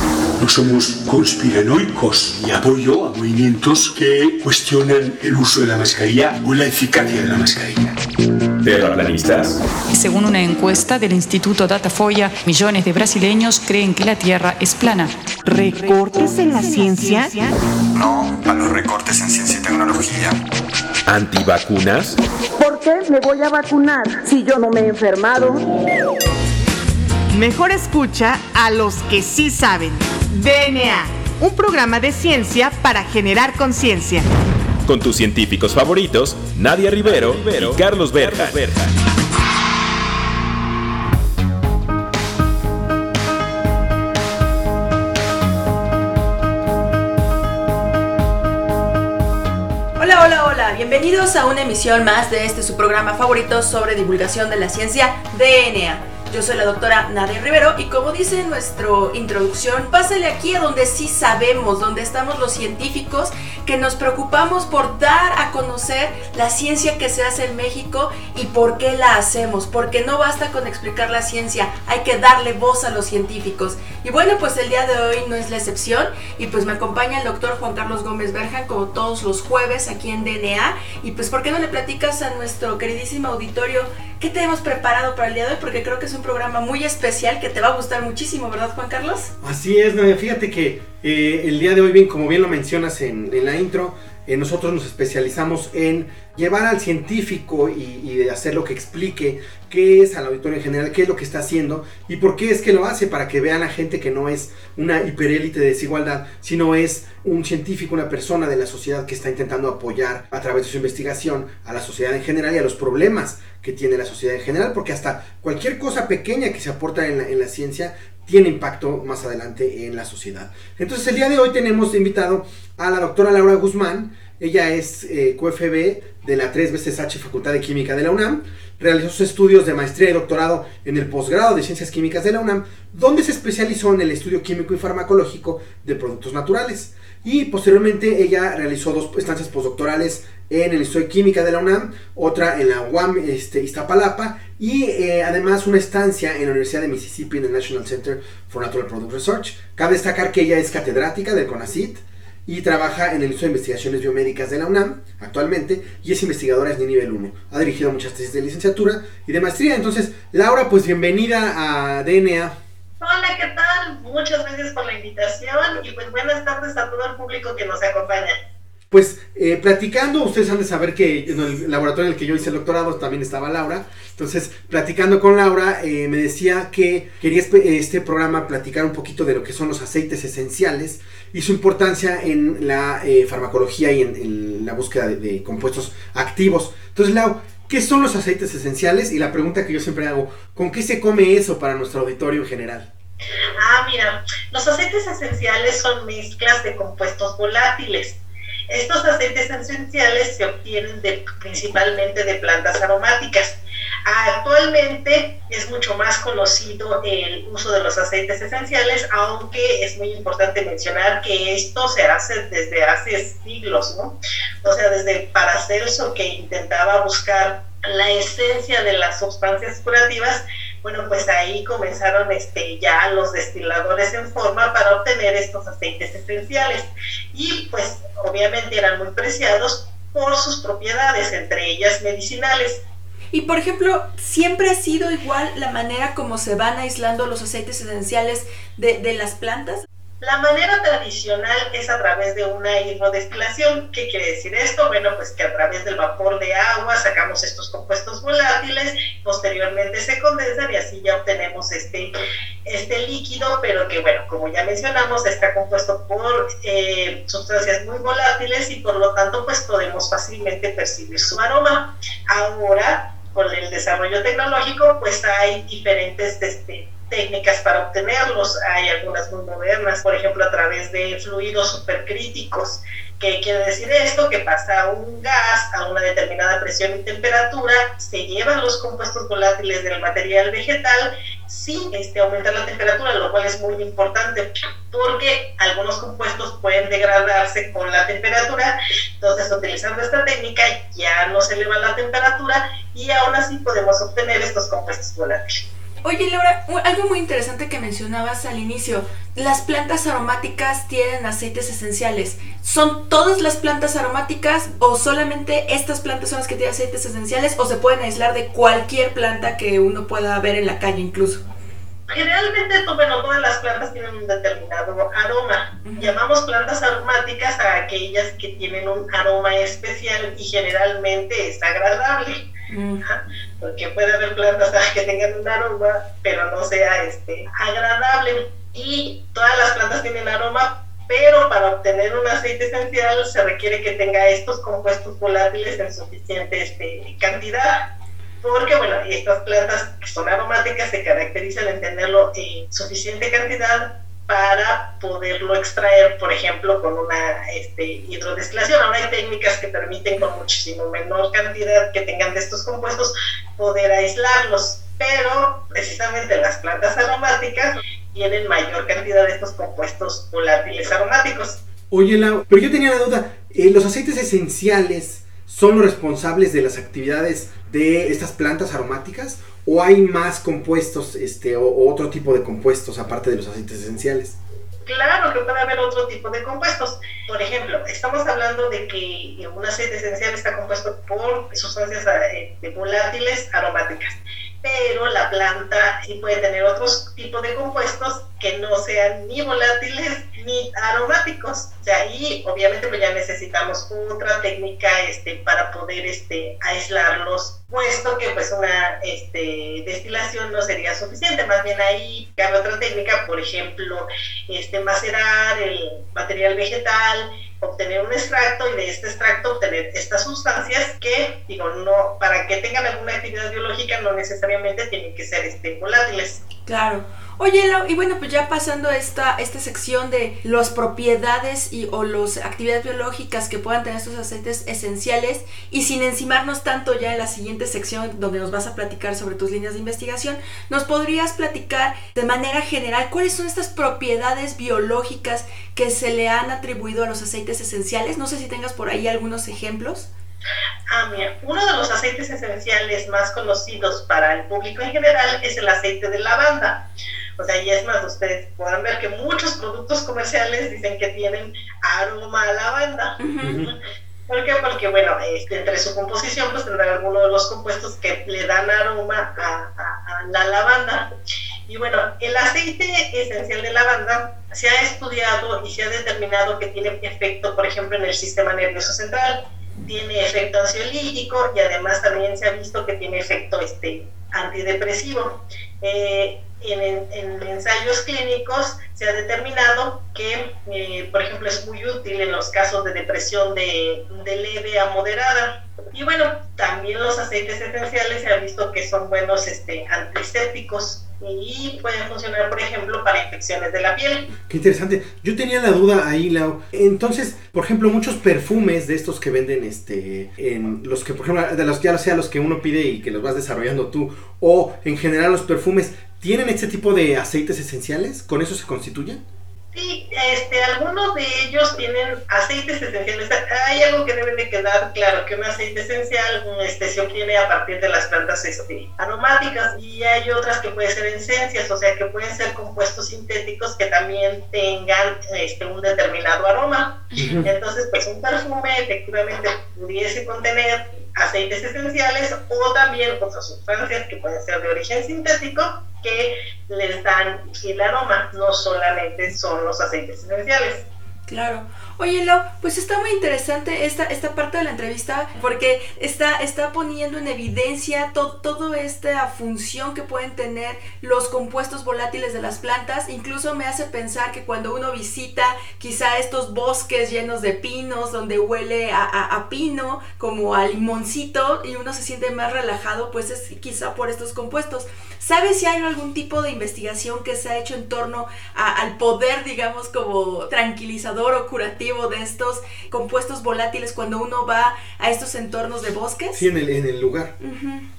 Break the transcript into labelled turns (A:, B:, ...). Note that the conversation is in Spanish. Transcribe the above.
A: No somos conspiranoicos y apoyo a movimientos que cuestionan el uso de la mascarilla o la eficacia de la mascarilla.
B: ¿Terraplanistas?
C: Según una encuesta del Instituto Datafoya, millones de brasileños creen que la Tierra es plana.
D: ¿Recortes en la ciencia?
E: No a los recortes en ciencia y tecnología.
B: ¿Antivacunas?
F: ¿Por qué me voy a vacunar si yo no me he enfermado?
D: Mejor escucha a los que sí saben. DNA, un programa de ciencia para generar conciencia.
B: Con tus científicos favoritos, Nadia Rivero, y Carlos Berja.
G: Hola, hola, hola, bienvenidos a una emisión más de este su programa favorito sobre divulgación de la ciencia DNA. Yo soy la doctora Nadia Rivero y como dice en nuestra introducción, pásale aquí a donde sí sabemos, donde estamos los científicos que nos preocupamos por dar a conocer la ciencia que se hace en México y por qué la hacemos, porque no basta con explicar la ciencia, hay que darle voz a los científicos. Y bueno, pues el día de hoy no es la excepción y pues me acompaña el doctor Juan Carlos Gómez Berjan como todos los jueves aquí en DNA y pues ¿por qué no le platicas a nuestro queridísimo auditorio qué tenemos preparado para el día de hoy? Porque creo que es un programa muy especial que te va a gustar muchísimo, ¿verdad Juan Carlos?
H: Así es, Nadia. Fíjate que eh, el día de hoy, bien, como bien lo mencionas en, en la intro, eh, nosotros nos especializamos en llevar al científico y, y, hacer lo que explique qué es al auditorio en general, qué es lo que está haciendo y por qué es que lo hace, para que vean a gente que no es una hiperélite de desigualdad, sino es un científico, una persona de la sociedad que está intentando apoyar a través de su investigación a la sociedad en general y a los problemas que tiene la sociedad en general, porque hasta cualquier cosa pequeña que se aporta la, en la ciencia tiene impacto más adelante en la sociedad. Entonces el día de hoy tenemos invitado a la doctora Laura Guzmán, ella es eh, QFB de la 3 veces H Facultad de Química de la UNAM, realizó sus estudios de maestría y doctorado en el posgrado de Ciencias Químicas de la UNAM, donde se especializó en el estudio químico y farmacológico de productos naturales. Y posteriormente ella realizó dos estancias postdoctorales en el Instituto de Química de la UNAM, otra en la UAM este, Iztapalapa y eh, además una estancia en la Universidad de Mississippi en el National Center for Natural Product Research. Cabe destacar que ella es catedrática del CONACYT y trabaja en el Instituto de Investigaciones Biomédicas de la UNAM actualmente y es investigadora de nivel 1. Ha dirigido muchas tesis de licenciatura y de maestría. Entonces, Laura, pues bienvenida a DNA.
I: Hola, ¿qué tal? Muchas gracias por la invitación y pues buenas tardes a todo el público que nos acompaña.
H: Pues eh, platicando, ustedes han de saber que en el laboratorio en el que yo hice el doctorado también estaba Laura. Entonces, platicando con Laura, eh, me decía que quería este programa platicar un poquito de lo que son los aceites esenciales y su importancia en la eh, farmacología y en, la búsqueda de, de, compuestos activos. Entonces, Lau, ¿qué son los aceites esenciales? Y la pregunta que yo siempre hago, ¿con qué se come eso para nuestro auditorio en general?
I: Ah, mira, los aceites esenciales son mezclas de compuestos volátiles. Estos aceites esenciales se obtienen de, principalmente de plantas aromáticas. Actualmente es mucho más conocido el uso de los aceites esenciales, aunque es muy importante mencionar que esto se hace desde hace siglos, ¿no? O sea, desde Paracelso que intentaba buscar la esencia de las sustancias curativas, bueno, pues ahí comenzaron este, ya los destiladores en forma para obtener estos aceites esenciales. Y pues obviamente eran muy preciados por sus propiedades, entre ellas medicinales.
G: Y por ejemplo, ¿siempre ha sido igual la manera como se van aislando los aceites esenciales de, de las plantas?
I: La manera tradicional es a través de una hidrodestilación. ¿Qué quiere decir esto? Bueno, pues que a través del vapor de agua sacamos estos compuestos volátiles, posteriormente se condensan y así ya obtenemos este, este líquido, pero que bueno, como ya mencionamos, está compuesto por eh, sustancias muy volátiles y por lo tanto pues podemos fácilmente percibir su aroma. Ahora, con el desarrollo tecnológico, pues hay diferentes este, técnicas para obtenerlos. Hay algunas muy modernas, por ejemplo, a través de fluidos supercríticos. ¿Qué quiere decir esto? Que pasa un gas a una determinada presión y temperatura, se llevan los compuestos volátiles del material vegetal sin este, aumentar la temperatura, lo cual es muy importante porque algunos compuestos pueden degradarse con la temperatura. Entonces, utilizando esta técnica ya no se eleva la temperatura y aún así podemos obtener estos compuestos volátiles.
G: Oye, Laura, algo muy interesante que mencionabas al inicio, las plantas aromáticas tienen aceites esenciales. ¿Son todas las plantas aromáticas o solamente estas plantas son las que tienen aceites esenciales o se pueden aislar de cualquier planta que uno pueda ver en la calle incluso?
I: Generalmente, bueno, todas las plantas tienen un determinado aroma. Llamamos plantas aromáticas a aquellas que tienen un aroma especial y generalmente es agradable. Porque puede haber plantas que tengan un aroma, pero no sea este, agradable. Y todas las plantas tienen aroma, pero para obtener un aceite esencial se requiere que tenga estos compuestos volátiles en suficiente este, cantidad porque bueno, estas plantas que son aromáticas se caracterizan en tenerlo en suficiente cantidad para poderlo extraer, por ejemplo, con una este, hidrodestilación. Ahora hay técnicas que permiten con muchísimo menor cantidad que tengan de estos compuestos poder aislarlos, pero precisamente las plantas aromáticas tienen mayor cantidad de estos compuestos volátiles aromáticos.
H: Oye, Lau, pero yo tenía la duda, eh, los aceites esenciales son los responsables de las actividades de estas plantas aromáticas o hay más compuestos este, o, otro tipo de compuestos aparte de los aceites esenciales?
I: Claro que puede haber otro tipo de compuestos. Por ejemplo, estamos hablando de que un aceite esencial está compuesto por sustancias eh, volátiles aromáticas pero la planta sí puede tener otros tipos de compuestos que no sean ni volátiles ni aromáticos. O sea, ahí obviamente pues ya necesitamos otra técnica este, para poder este, aislarlos, puesto que pues una este, destilación no sería suficiente, más bien ahí cabe otra técnica, por ejemplo, este, macerar el material vegetal, obtener un extracto y de este extracto obtener estas sustancias que, digo, no, para que tengan alguna actividad biológica no necesariamente tienen que ser este, volátiles.
G: Claro. Oye, y bueno, pues ya pasando a esta, esta sección de las propiedades y, o las actividades biológicas que puedan tener estos aceites esenciales y sin encimarnos tanto ya en la siguiente sección donde nos vas a platicar sobre tus líneas de investigación, ¿nos podrías platicar de manera general cuáles son estas propiedades biológicas que se le han atribuido a los aceites esenciales? No sé si tengas por ahí algunos ejemplos.
I: Ah, mira, uno de los aceites esenciales más conocidos para el público en general es el aceite de lavanda. O sea, y es más, ustedes podrán ver que muchos productos comerciales dicen que tienen aroma a lavanda. ¿Por qué? Porque, bueno, este, entre su composición pues tendrán algunos de los compuestos que le dan aroma a, la lavanda. Y bueno, el aceite esencial de lavanda se ha estudiado y se ha determinado que tiene efecto, por ejemplo, en el sistema nervioso central, tiene efecto ansiolítico y además también se ha visto que tiene efecto este, antidepresivo. Eh, en, ensayos clínicos se ha determinado que, eh, por ejemplo, es muy útil en los casos de depresión de, de, leve a moderada. Y bueno, también los aceites esenciales se ha visto que son buenos este, antisépticos y pueden funcionar, por ejemplo, para infecciones de la piel.
H: Qué interesante. Yo tenía la duda ahí, Lau. Entonces, por ejemplo, muchos perfumes de estos que venden, este, en los que, por ejemplo, de los ya sea los que uno pide y que los vas desarrollando tú, o en general los perfumes, ¿tienen este tipo de aceites esenciales? ¿Con eso se constituyen?
I: Sí, este, algunos de ellos tienen aceites esenciales. Hay algo que debe de quedar claro, que un aceite esencial este, se obtiene a partir de las plantas este, aromáticas y hay otras que pueden ser esencias, o sea, que pueden ser compuestos sintéticos que también tengan este, un determinado aroma. Entonces, pues un perfume efectivamente pudiese contener aceites esenciales o también otras sustancias que pueden ser de origen sintético que les dan el aroma, no solamente son los aceites esenciales.
G: Claro. Oye, Lau, pues está muy interesante esta, esta parte de la entrevista porque está, está poniendo en evidencia toda esta función que pueden tener los compuestos volátiles de las plantas. Incluso me hace pensar que cuando uno visita quizá estos bosques llenos de pinos, donde huele a, a, pino, como a limoncito, y uno se siente más relajado, pues es quizá por estos compuestos. ¿Sabes si hay algún tipo de investigación que se ha hecho en torno al poder, digamos, como tranquilizador o curativo de estos compuestos volátiles cuando uno va a estos entornos de bosques?
H: Sí, en el, en el lugar.